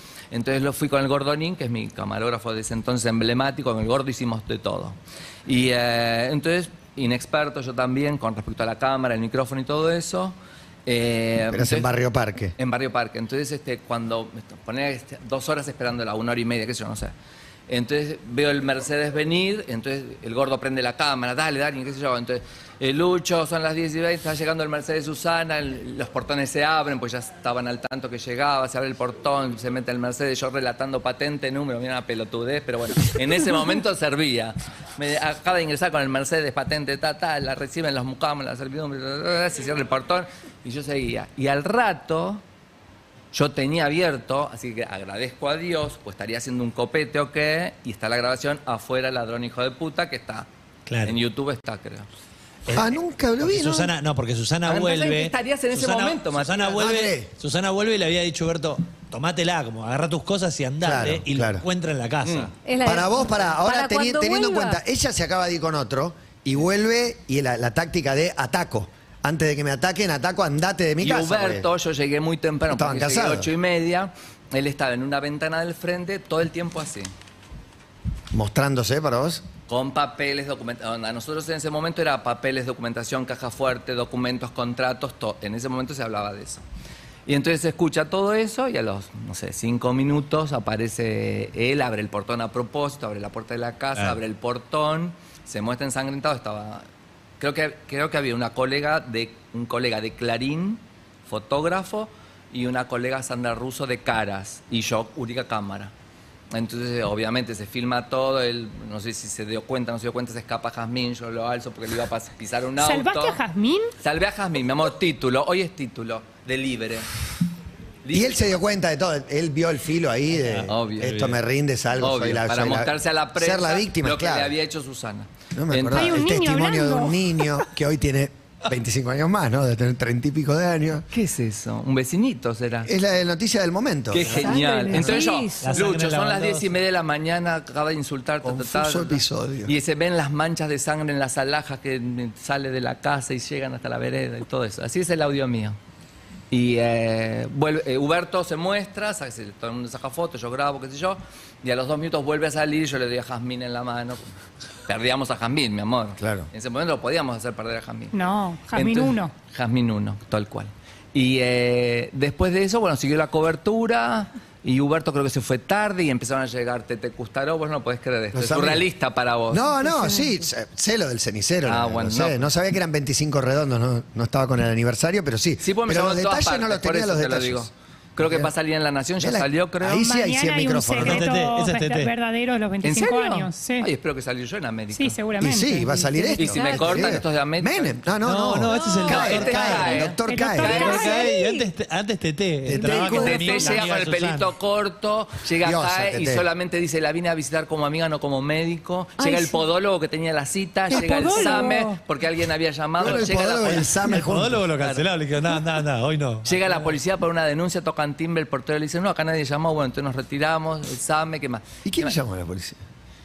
Entonces lo fui con el Gordonín, que es mi camarógrafo de ese entonces emblemático, con el gordo hicimos de todo. Y eh, entonces, inexperto yo también con respecto a la cámara, el micrófono y todo eso. Eh, Pero es en entonces- Barrio Parque. en Barrio Parque. Entonces, este, cuando me ponía este, dos horas esperándola, una hora y media, qué sé yo, no sé. Entonces veo el Mercedes venir, entonces el gordo prende la cámara, dale, dale, qué sé yo. Entonces, eh, Lucho, son las 10 y 20, está llegando el Mercedes Susana, el- los portones se abren, pues ya estaban al tanto que llegaba, se abre el portón, se mete el Mercedes, yo relatando patente, número, mira una pelotudez, pero bueno, en ese momento servía. Me acaba de ingresar con el Mercedes, patente, ta, ta, la reciben los mucamos, la servidumbre, ta, ta, ta, se cierra el portón y yo seguía. Y al rato, yo tenía abierto, así que agradezco a Dios, pues estaría haciendo un copete o qué, y está la grabación afuera, ladrón hijo de puta, que está. Claro. En YouTube está, creo. Ah, nunca lo Eh, Porque vi, ¿no? Susana, no, porque Susana Ah, pensé vuelve. que estarías en ese Susana- momento, Matías. Susana vuelve, Dale. Susana vuelve y le había dicho Berto, tomátela, como agarra tus cosas y andate Claro, y claro. lo encuentra en la Mm. casa. Es la de- Para vos, para. Ahora Para teni- cuando teniendo en vuelva. cuenta, ella se acaba de ir con otro y vuelve y la, la táctica de ataco. Antes de que me ataquen, ataco, andate de mi y casa. Huberto, porque- yo llegué muy temprano, Estaban porque llegué a casados. ocho y media, él estaba en una ventana del frente todo el tiempo así. Mostrándose para vos. Con papeles, documentación. A nosotros en ese momento era papeles, documentación, caja fuerte, documentos, contratos, todo. En ese momento se hablaba de eso. Y entonces se escucha todo eso y a los, no sé, cinco minutos aparece él, abre el portón a propósito, abre la puerta de la casa, Ah. abre el portón, se muestra ensangrentado, estaba... Creo que, creo que había una colega de, un colega de Clarín, fotógrafo, y una colega Sandra Russo de Caras, y yo, única cámara. Entonces, obviamente, se filma todo, él, no sé si se dio cuenta, no se dio cuenta, se escapa Jazmín, yo lo alzo porque le iba a pas- pisar un auto. ¿Salvaste a Jazmín? Salvé a Jazmín, mi amor, título. Hoy es título, de libre. Y él se dio cuenta de todo. Él vio el filo ahí de. Ah, Obvio. esto me rinde, salgo. Obvio, soy la- para soy la- mostrarse a la prensa Ser la víctima, lo que claro. le había hecho Susana. No me acordaba. Entonces, Hay un El niño testimonio de un hablando. niño que hoy tiene 25 años más, ¿no? De tener 30 y pico de años. ¿Qué es eso? ¿Un vecinito será? Es la noticia del momento. Qué sangre genial. en el Entonces yo, piso. La sangre Lucho, en la son las diez y baldosa. media de la mañana, acaba de insultar. ta, ta, ta, Confuso ta, ta. episodio. Y se ven las manchas de sangre en las alhajas que mm, sale de la casa y llegan hasta la vereda y todo eso. Así es el audio mío. Y eh, vuelve, eh, Huberto se muestra, sa- se- todo el mundo saca fotos, yo grabo, qué sé yo, y a los dos minutos vuelve a salir, yo le doy a Jazmín en la mano. Perdíamos a Jazmín, mi amor. Claro. En ese momento lo podíamos hacer perder a Jazmín. No, Jazmín Entonces- 1. Jazmín 1, tal cual. Y eh, después de eso, bueno, siguió la cobertura y Huberto creo que se fue tarde y empezaron a llegar Tete Custaró. Vos no podés creer esto. No es sabía. surrealista para vos. No, no, sí, sé- sé lo del cenicero. Ah, no, bueno, no, sé, no. no. sabía que eran 25 redondos, no, no estaba con el aniversario, pero sí. Sí, pues me pero llamó los de todas detalles partes, no los por tenía eso los te lo detalles. digo. Creo que va a salir en La Nación, ya Mira, salió, creo. ahí sí hay Mañana 100 hay un micrófonos. secreto Ese es TT, ese es ver- TT. verdadero de los ¿En 25 serio? años. Sí. Ay, espero que salió yo en América. sí, Y seguramente. sí, va a salir esto. Y si me cortan, esto es de América. Menem. No, no, no. No, no, este es el Cae, doctor cae, Cae. El doctor El cae. doctor Pero Cae. cae, y antes, te- antes Tete. Tete, trabaja hijo con de mi- Tete mi llega amiga con el Susana. pelito corto, llega Diosa, acá y Tete. solamente dice, la vine a visitar como amiga, no como médico. Ay, Llega el sí. podólogo que tenía la cita, El llega podólogo. el SAME, porque alguien había llamado, Bueno, el llega, la podólogo y poli- el SAME El juntos. podólogo lo cancelaron, le dijeron, no, no, no, hoy no. llega la policía por una denuncia, tocan timbre, el portero le dice, no, acá nadie llamó, bueno, entonces nos retiramos, el SAME, ¿qué más? ¿Y quién llamó a la policía?